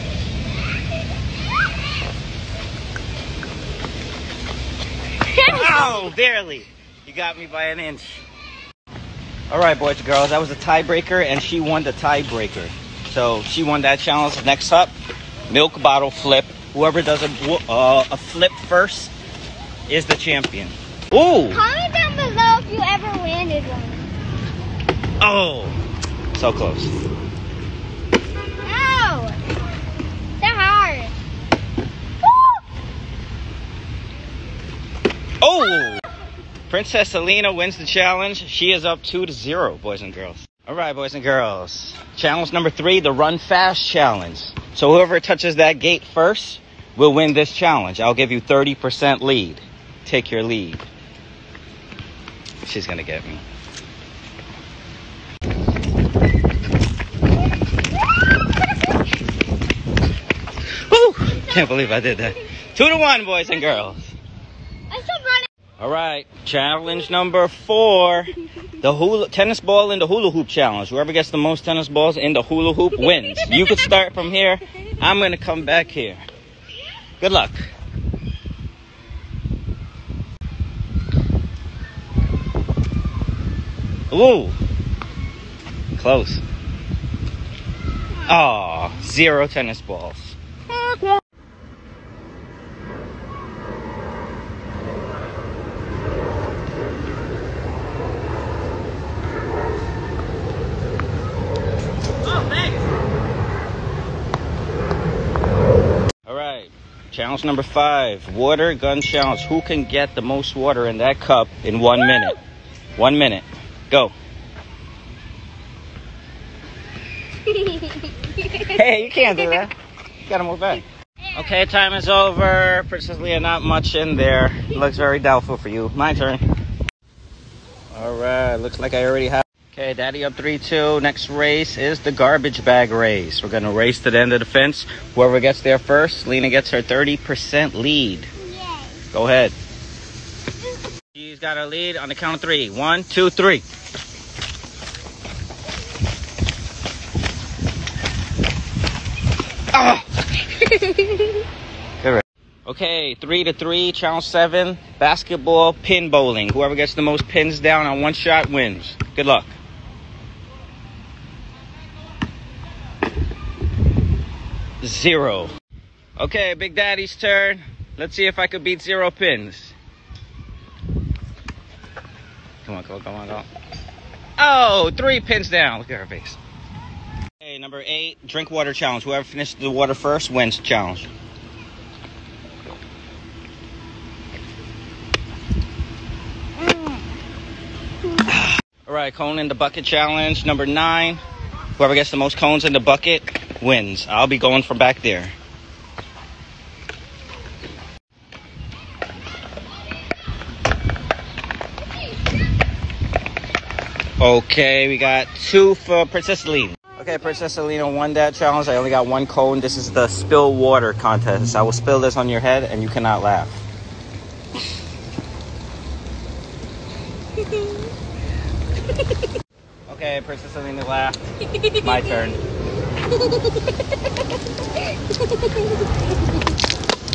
Oh, barely. You got me by an inch. All right, boys and girls, that was a tiebreaker, and she won the tiebreaker. So she won that challenge. Next up, milk bottle flip. Whoever does a, uh, a flip first is the champion. Ooh! Comment down below if you ever landed one. Oh! So close. Princess Aleena wins the challenge. She is up two to zero, boys and girls. All right, boys and girls. Challenge number three, the run fast challenge. So whoever touches that gate first will win this challenge. I'll give you 30% lead. Take your lead. She's gonna get me. Woo! Can't believe I did that. Two to one, boys and girls. All right, challenge number four, the hula tennis ball in the hula hoop challenge. Whoever gets the most tennis balls in the hula hoop wins. You can start from here. I'm gonna come back here. Good luck. Ooh, close. Oh, zero tennis balls. All right. Challenge number five water gun challenge. Who can get the most water in that cup in one minute? One minute. Go. Hey, you can't do that. You gotta move back. Okay, time is over. Princess Leia, not much in there. Looks very doubtful for you. My turn. All right, looks like I already have. Okay, Daddy up 3 2. Next race is the garbage bag race. We're gonna race to the end of the fence. Whoever gets there first, Lena gets her 30% lead. Yay. Go ahead. She's got a lead on the count of three. One, two, three. Good. Okay, three to three, challenge seven, basketball, pin bowling. Whoever gets the most pins down on one shot wins. Good luck. Zero. Okay, Big Daddy's turn. Let's see if I could beat zero pins. Come on, come on, come on, come on. Oh, three pins down. Look at her face. Okay, number eight, drink water challenge. Whoever finishes the water first wins challenge. All right, cone in the bucket challenge. Number nine. Whoever gets the most cones in the bucket wins. I'll be going from back there. Okay, we got two for Princess Aleena. Okay, Princess Aleena won that challenge. I only got one cone. This is the spill water contest. I will spill this on your head and you cannot laugh. Okay, Princess Aleena laughed. My turn. All